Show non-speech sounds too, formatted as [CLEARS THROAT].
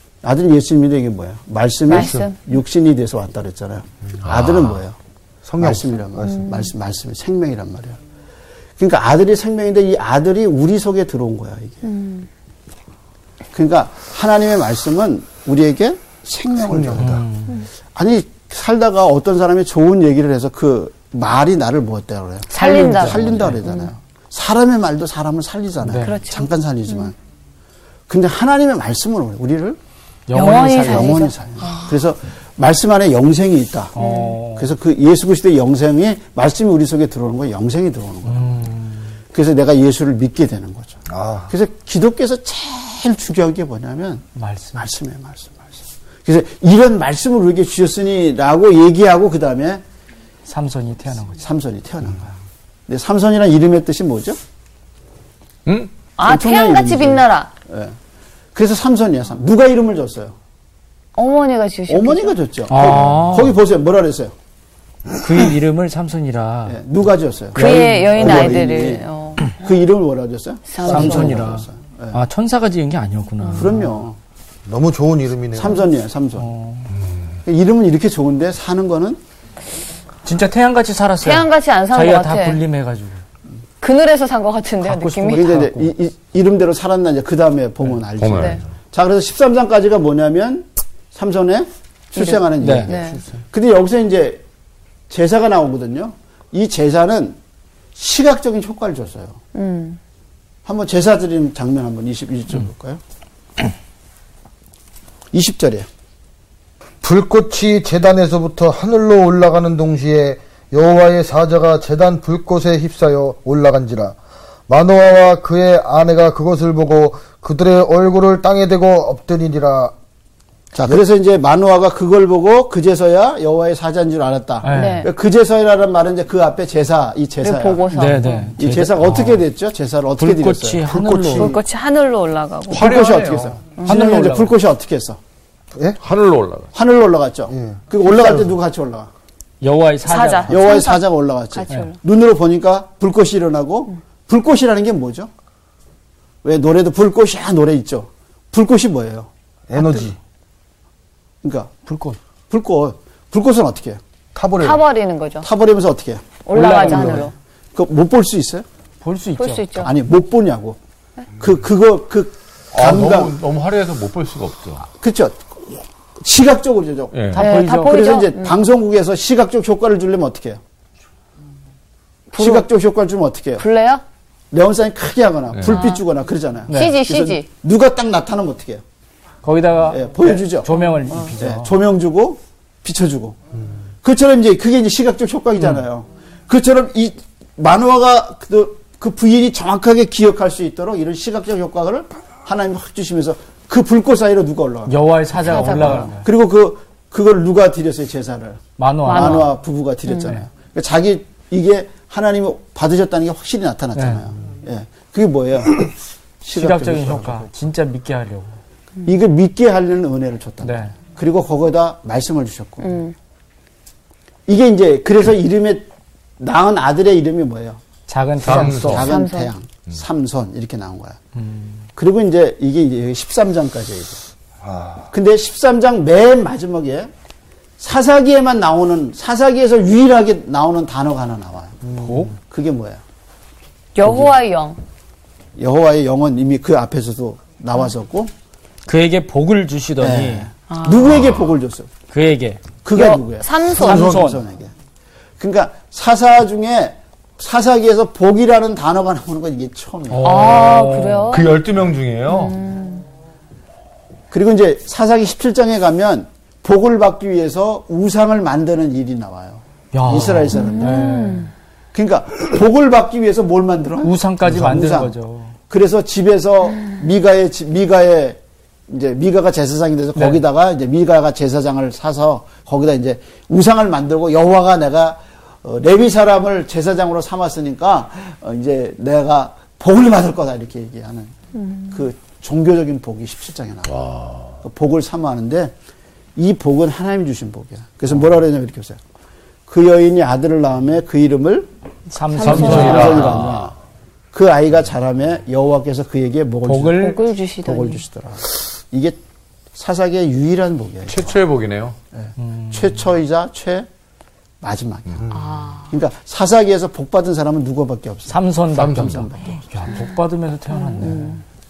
아들은 예수님인데 이게 뭐예요? 말씀이 말씀. 육신이 돼서 왔다 그랬잖아요. 아들은 뭐예요? 성령. 말씀이란 말이에요. 음. 말씀, 말씀이 생명이란 말이에요. 그러니까 아들이 생명인데 이 아들이 우리 속에 들어온 거야, 이게. 음. 그러니까 하나님의 말씀은 우리에게 생명을 음. 준다. 아니, 살다가 어떤 사람이 좋은 얘기를 해서 그 말이 나를 뭐였다 그래요? 살린다. 살린다 그러잖아요. 사람의 말도 사람을 살리잖아요. 그렇죠. 잠깐 살리지만. 음. 근데 하나님의 말씀은 우리를 영원히 영원히 살 살- 영원히 살려. 그래서 말씀 안에 영생이 있다. 어. 그래서 그 예수 그리스도의 영생이 말씀이 우리 속에 들어오는 거예요. 영생이 들어오는 거예요. 그래서 내가 예수를 믿게 되는 거죠. 아. 그래서 기독교에서 제일 중요한 게 뭐냐면 말씀. 말씀이에요, 말씀, 말씀. 그래서 이런 말씀을 우리에게 주셨으니라고 얘기하고 그 다음에 삼손이 태어난 거죠. 삼손이 태어난 거야. 근데 삼손이란 이름의 뜻이 뭐죠? 응? 아 엄청난 태양같이 이름이죠. 빛나라 예. 그래서 삼손이야. 삼. 누가 이름을 줬어요? 어머니가 지으신 어머니가 줬죠. 아. 거기 보세요. 뭐라 그랬어요? 그의 이름을 삼손이라. 예, 누가 지었어요? 그의 여인 어머니. 아이들을 어, [CLEARS THROAT] 그 이름을 뭐라 그랬어요? 삼손. 삼손이라. 아 천사가 지은 게 아니었구나. 네. 그럼요. 너무 좋은 음. 이름이네요. 삼손이에요, 삼손. 어. 그 이름은 이렇게 좋은데 사는 거는 진짜 태양같이 살았어요. 태양같이 안 사는 자기가 것 같아. 다 분림해가지고. 그늘에서 산 것 같은데요 갖고 싶은 느낌이 우리가 이제 하고. 이, 이, 름대로 살았나 이제 그 다음에 보면 알죠. 보면 네. 자, 그래서 13장까지가 뭐냐면 삼손의 출생하는 네. 얘기예요. 네. 근데 여기서 이제 제사가 나오거든요. 이 제사는 시각적인 효과를 줬어요. 음. 한번 제사 드리는 장면 한번 21절 볼까요? [CLEARS THROAT] 20절이에요. 불꽃이 재단에서부터 하늘로 올라가는 동시에 여호와의 사자가 재단 불꽃에 휩싸여 올라간지라 마노아와 그의 아내가 그것을 보고 그들의 얼굴을 땅에 대고 엎드리니라 자, 그래서 이제 마누아가 그걸 보고 그제서야 여호와의 사자인 줄 알았다. 네. 그러니까 그제서야라는 말은 이제 그 앞에 제사, 이 제사. 를 보고서 네, 네. 이 제사가 어떻게 됐죠? 제사를 어떻게 불꽃이 드렸어요? 하늘로. 불꽃이 하늘로 올라가고 불꽃이 화려하네요. 어떻게 했어요? 하늘로 하늘로 이제 아. 올라가. 불꽃이 어떻게 했어? 예? 하늘로 올라가. 하늘로 올라갔죠. 예. 그 올라갈 때 누가 같이 올라가? 여호와의 사자. 사자. 여호와의 사자가 올라갔지. 네. 같이 올라가. 눈으로 보니까 불꽃이 일어나고 불꽃이라는 게 뭐죠? 왜 노래도 불꽃이야 아, 노래 있죠. 불꽃이 뭐예요? 에너지 그러니까 불꽃. 불꽃 불꽃은 어떻게 해요? 타버려 타버리는 거죠 타버리면서 어떻게 해요? 그렇죠. 올라가지 올라가는 하늘로 그거 못 볼 수 있어요? 네, 볼 수 있죠. 볼 수 있죠 네. 아니 못 보냐고. 그 그거 그 아, 감각 너무, 너무 화려해서 못 볼 수가 없죠. 그렇죠. 시각적으로 저죠. 예. 다 네, 보이죠. 다 그래서 보이죠? 이제 방송국에서 시각적 효과를 주려면 어떻게 해요? 시각적 효과를 주면 어떻게 해요? 불러요? 네온사인 크게 하거나 네. 불빛 주거나 그러잖아요. CG, 그래서 CG. 누가 딱 나타나면 어떻게 해요? 거기다가 예, 보여주죠. 네, 조명을 입히죠. 네, 조명 주고 비춰주고 그처럼 이제 그게 이제 시각적 효과이잖아요. 그처럼 이 만화가 그, 그 부인이 정확하게 기억할 수 있도록 이런 시각적 효과를 하나님 확 주시면서 그 불꽃 사이로 누가 올라가? 여호와의 사자가 사자가. 올라가는 거예요. 그리고 그 그걸 누가 드렸어요 제사를? 만화. 음, 네. 만화, 부부가 드렸잖아요. 그러니까 자기 이게 하나님이 받으셨다는 게 확실히 나타났잖아요. 예, 그게 뭐예요? 시각적인 네. 효과. 진짜 믿게 하려고. 이걸 믿게 하려는 은혜를 줬다. 네. 그리고 거기다 말씀을 주셨고. 음. 이게 이제 그래서 이름에 낳은 아들의 이름이 뭐예요? 작은 작은 태양소. 소. 작은 삼손. 음. 태양, 삼손 이렇게 나온 거야. 그리고 이제 이게 이제 13장까지 얘기. 아. 근데 13장 맨 마지막에 사사기에만 나오는 사사기에서 유일하게 나오는 단어가 하나 나와요. 음. 복. 그게 뭐예요? 여호와의 영. 여호와의 영은 이미 그 앞에서도 나왔었고 그에게 복을 주시더니 예. 누구에게 복을 줬어요? 그에게 그가 여- 누구예요? 삼손. 삼손. 삼손에게. 그러니까 사사 중에 사사기에서 복이라는 단어가 나오는 건 이게 처음이에요. 아, 그래요? 그 12명 중에요? 음. 그리고 이제 사사기 17장에 가면 복을 받기 위해서 우상을 만드는 일이 나와요. 야. 음. 이스라엘 사람들. 그러니까 복을 받기 위해서 뭘 만들어? 우상까지 우상, 만드는 우상. 거죠. 그래서 집에서 미가의 집- 미가의 이제 미가가 제사장이 돼서 네. 거기다가 이제 미가가 제사장을 사서 거기다 이제 우상을 만들고 여호와가 내가 어, 레위 사람을 제사장으로 삼았으니까 어, 이제 내가 복을 받을 거다 이렇게 얘기하는 그 종교적인 복이 17장에 나와. 그 복을 삼아하는데 이 복은 하나님 주신 복이야. 그래서 뭐라 그러냐면 이렇게 써요. 그 여인이 아들을 낳음에 그 이름을 네. 삼손이라 삼손이라. 그 아이가 자라매 여호와께서 그에게 목을 복을 복을 주시더니. 복을 주시더라. 이게 사사기의 유일한 복이에요. 최초의 복이네요. 음. 최초이자 최 마지막이야. 아. 그러니까 사사기에서 복 받은 사람은 누구밖에 없어. 삼손밖에 음. 없어. 삼손밖에 야, 복 받으면서 태어났네.